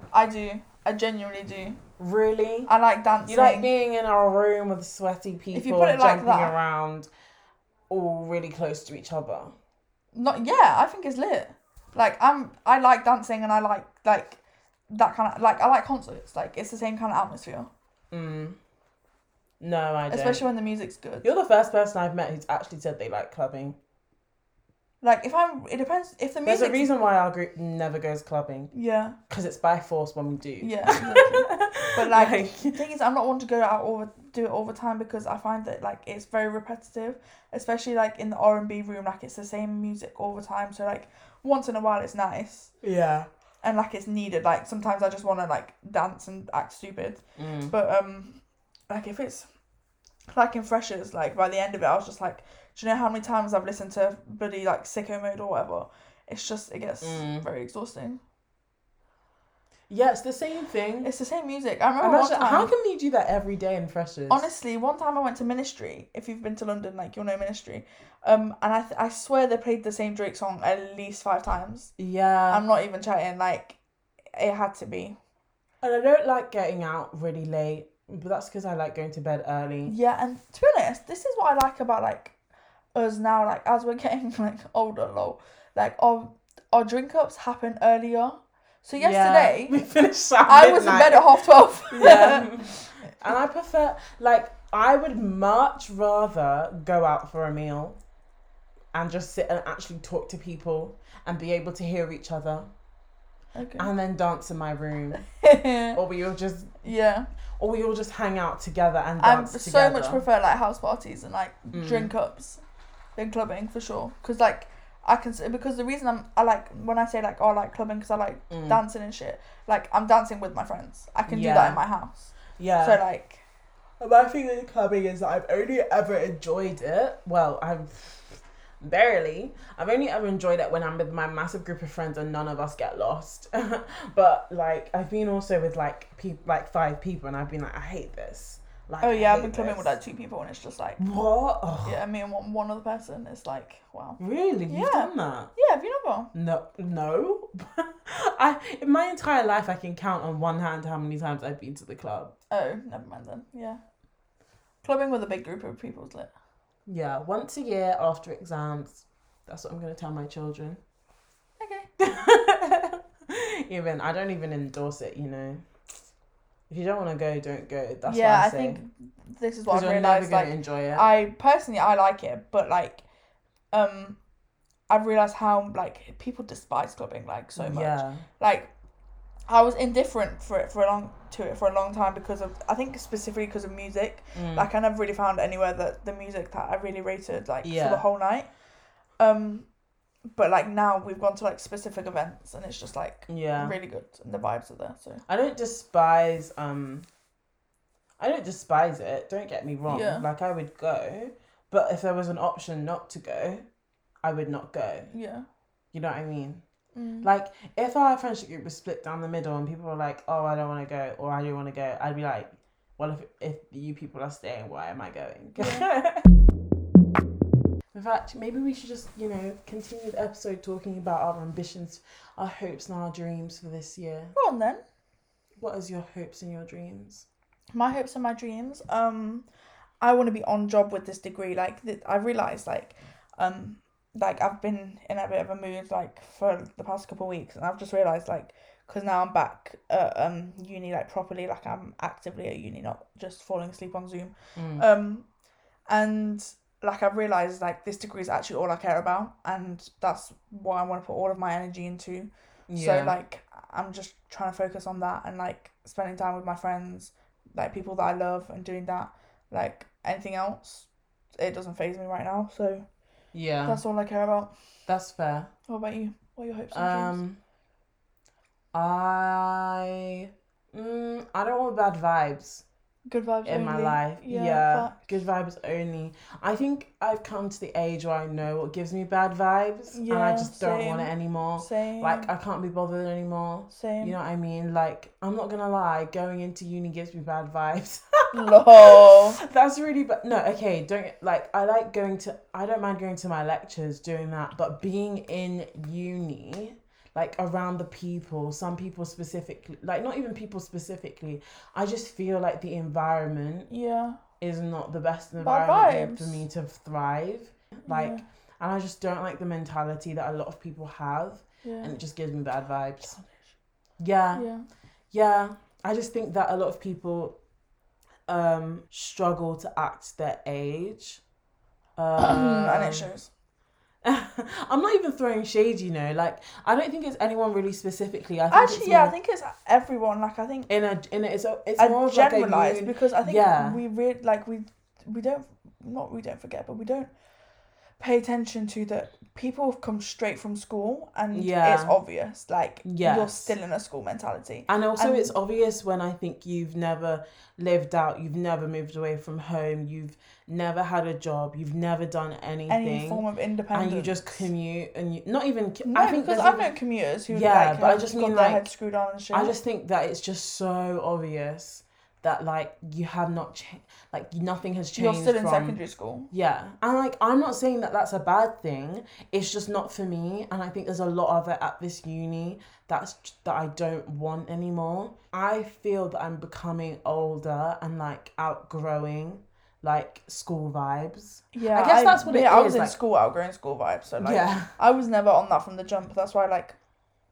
I do. I genuinely do. really. I like dancing. You like being in a room with sweaty people If you put it like jumping that. around, all really close to each other. not yeah i think it's lit like i'm i like dancing and i like like that kind of like i like concerts like it's the same kind of atmosphere Mm. No, I don't. especially when the music's good You're the first person I've met who's actually said they like clubbing. like if i'm it depends if the There's a music reason why our group never goes clubbing yeah because it's by force when we do. yeah exactly. but like, Like- the thing is i'm not one to go out all the do it all the time because i find that like it's very repetitive especially like in the r&b room like it's the same music all the time so like once in a while it's nice Yeah. and like it's needed like sometimes i just want to like dance and act stupid Mm. But um, like if it's like in freshers, like by the end of it, I was just like, do you know how many times I've listened to bloody like sicko mode or whatever? It's just it gets Mm. very exhausting. Yeah, it's the same thing. It's the same music. I remember Imagine, one time, how can we do that every day in freshers? honestly, one time I went to Ministry. If you've been to London, like you'll know Ministry. Um, and I th- I swear they played the same Drake song at least five times. yeah, I'm not even chatting. Like it had to be. and I don't like getting out really late, but that's because I like going to bed early. Yeah, and to be honest, this is what I like about like us now, like as we're getting like older, lol. Like our our drink ups happen earlier. So Yeah, yesterday we finished. At I was in bed at half twelve. yeah, and I prefer like I would much rather go out for a meal and just sit and actually talk to people and be able to hear each other and then dance in my room okay. or we all just yeah. or we all just hang out together and I dance so together. Mm. much prefer like house parties and like drink ups than clubbing for sure. Cause like I can s- because the reason I'm I like when I say like oh I like clubbing because I like Mm. dancing and shit. Like I'm dancing with my friends. I can do Yeah. that in my house. yeah. So like And My thing with clubbing is that I've only ever enjoyed it. Well, I've barely. I've only ever enjoyed it when I'm with my massive group of friends and none of us get lost. but like, I've been also with like people, like five people, and I've been like, I hate this. Like, oh I yeah, I've hate been clubbing this. with like two people and it's just like What? Oh, Yeah, me and one, one other person. It's like, wow. Really? Yeah. You've done that? Yeah, have you never? No, no. I in my entire life, I can count on one hand how many times I've been to the club. Oh, never mind then. Yeah. Clubbing with a big group of people is lit. Yeah, once a year after exams. That's what I'm gonna tell my children. Okay. even I don't even endorse it, you know. If you don't want to go, don't go. That's yeah, what I I say. think this is what Because I've you're never realised. gonna Like, enjoy it. I personally, I like it, but like, um, I've realised how, like, people despise clubbing, like, so much. Yeah, Like, I was indifferent for it for a long to it for a long time because of I think specifically because of music. Mm. Like I never really found anywhere that the music that I really rated like for Yeah. the whole night. Um, but like now we've gone to like specific events and it's just like Mm. yeah. really good and the vibes are there. So I don't despise um. I don't despise it. Don't get me wrong. Yeah. Like I would go, but if there was an option not to go, I would not go. yeah, You know what I mean? Like if our friendship group was split down the middle and people were like, "Oh, I don't want to go," or "I do want to go," I'd be like, well, if, if you people are staying, why am I going? In fact, maybe we should just, you know, continue the episode talking about our ambitions, our hopes, and our dreams for this year. Go on then. What is your hopes and your dreams? my hopes and my dreams um i want to be on job with this degree like th- i realized like um like i've been in a bit of a mood like for the past couple of weeks and i've just realized like because now i'm back at um uni like properly like i'm actively at uni not just falling asleep on zoom Mm, Uh, um and like i've realized like this degree is actually all i care about and that's what i want to put all of my energy into so like I'm just trying to focus on that and like spending time with my friends, like people that I love and doing that. Like anything else, it doesn't phase me right now. So yeah, that's, that's all I care about. fair. What about you? What are your hopes and dreams? Um, I, mm, I don't want bad vibes. Good vibes in my only. life. Yeah, fuck. good vibes only. I think I've come to the age where I know what gives me bad vibes, and I Yeah, just don't want it same. anymore. Same. Like I can't be bothered anymore. same. You know what I mean? Like I'm not gonna lie, going into uni gives me bad vibes. Lol. That's really bad. No, okay, don't like. I like going to. I don't mind going to my lectures, doing that, but being in uni. Like around the people, some people specifically, like not even people specifically. I just feel like the environment Yeah. is not the best Bad environment for vibes. me to thrive. Like, Yeah. and I just don't like the mentality that a lot of people have, Yeah. and it just gives me bad vibes. Yeah, yeah. yeah. I just think that a lot of people um struggle to act their age. Um, and it shows. I'm not even throwing shade, you know. Like, I don't think it's anyone really specifically. I think it's Actually, yeah, I more think it's everyone. Like, I think in a in a, it's a, it's I more of like a generalize uni- because I think Yeah. we re- like we we don't not we don't forget, but we don't pay attention to that people have come straight from school and Yeah. it's obvious like you're Yes. still in a school mentality. And also, And- it's obvious when I think you've never lived out, you've never moved away from home, you've never had a job, you've never done Any anything, form of independence. and you just commute and you not even. c- No, I think because there's I've even- known commuters who Yeah, like but I have just got mean, their like, head screwed on and shit. I just think that it's just so obvious that like you have not changed, like nothing has you're changed. still in from- secondary school. Yeah, and like I'm not saying that that's a bad thing. It's just not for me, and I think there's a lot of it at this uni that's that I don't want anymore. I feel that I'm becoming older and like outgrowing like school vibes. Yeah, guess that's what it yeah, I is, was in like- school outgrowing school vibes, so like Yeah. I was never on that from the jump. That's why like